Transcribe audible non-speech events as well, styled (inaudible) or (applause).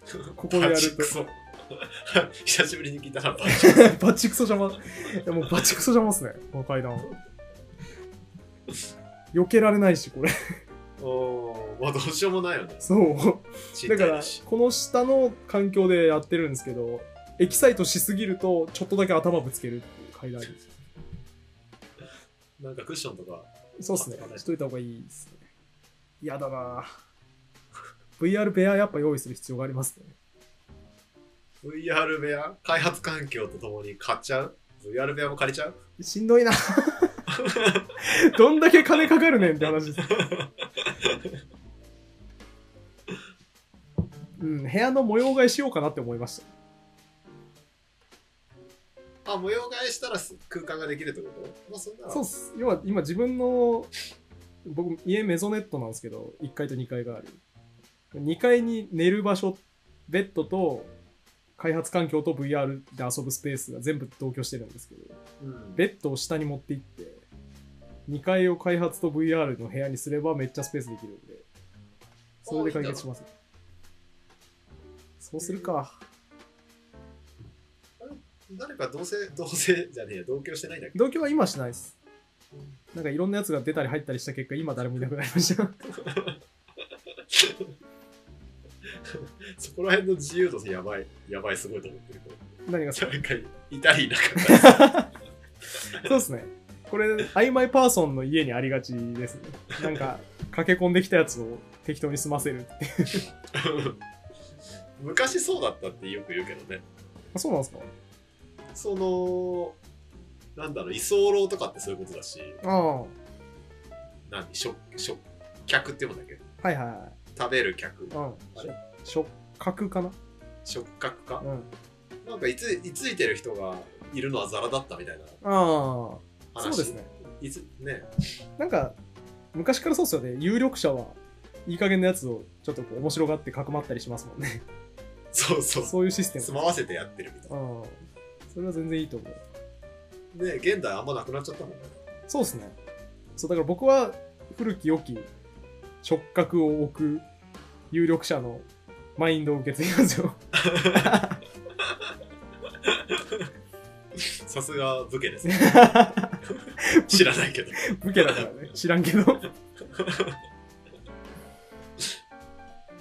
ここでやるバチと (laughs) ク。ソ久しぶりに聞いたな、バチクソバチクソ邪魔。いや、もうバチクソ邪魔っすね、この階 (laughs) 段。避けられないし、これ。おーまあどうしようもないよね。そう。ちだっちかゃいらし。この下の環境でやってるんですけどエキサイトしすぎるとちょっとだけ頭ぶつけるっていう階段になんかクッションとか。そうですねあそう。だしといた方がいいですね。嫌だな VR ペアやっぱ用意する必要がありますね。 VR 部屋開発環境とともに買っちゃう ?VR 部屋も借りちゃうしんど (laughs) いなどんだけ金かかるねんって話です。うん、部屋の模様替えしようかなって思いました。あ、模様替えしたらす空間ができるってことまあそんならそうっす。要は今自分の、僕家メゾネットなんですけど、1階と2階がある。2階に寝る場所、ベッドと開発環境と VR で遊ぶスペースが全部同居してるんですけど、うんベッドを下に持っていって、2階を開発と VR の部屋にすればめっちゃスペースできるんで、それで解決します。そうするか。誰か同棲、同棲じゃねえや、同居してないんだっけ同居は今しないです。なんかいろんなやつが出たり入ったりした結果、今誰もいなくなりました。 (laughs) そこら辺の自由度やばい、やばい、すごいと思ってるけど。何がそ誰かいたりいなか (laughs) ったそり。うですね。これ、曖昧パーソンの家にありがちですね。なんか、駆け込んできたやつを適当に済ませるって。昔そうだったってよく言うけどね。あそうなんですかその、なんだろう、居候とかってそういうことだし、ああ。は何、食、食、客って言うんだっけいはいはい。食べる客、うんあれ。触覚かな食客かう。ん。なんかいつ、いついてる人がいるのはザラだったみたいなああ。そう話。ですね。。いつ、ね。なんか、昔からそうっすよね。有力者は、いい加減なやつをちょっとこう面白がってかくまったりしますもんね。そうそう。そういうシステム。住まわせてやってるみたいな。うん。それは全然いいと思う。ね現代あんまなくなっちゃったもんね。そうですね。そう、だから僕は古き良き触覚を置く有力者のマインドを受け継ぎますよ。さすが武家です (laughs) ね。知ら (laughs) ないけど。武家だからね。知らんけど。そ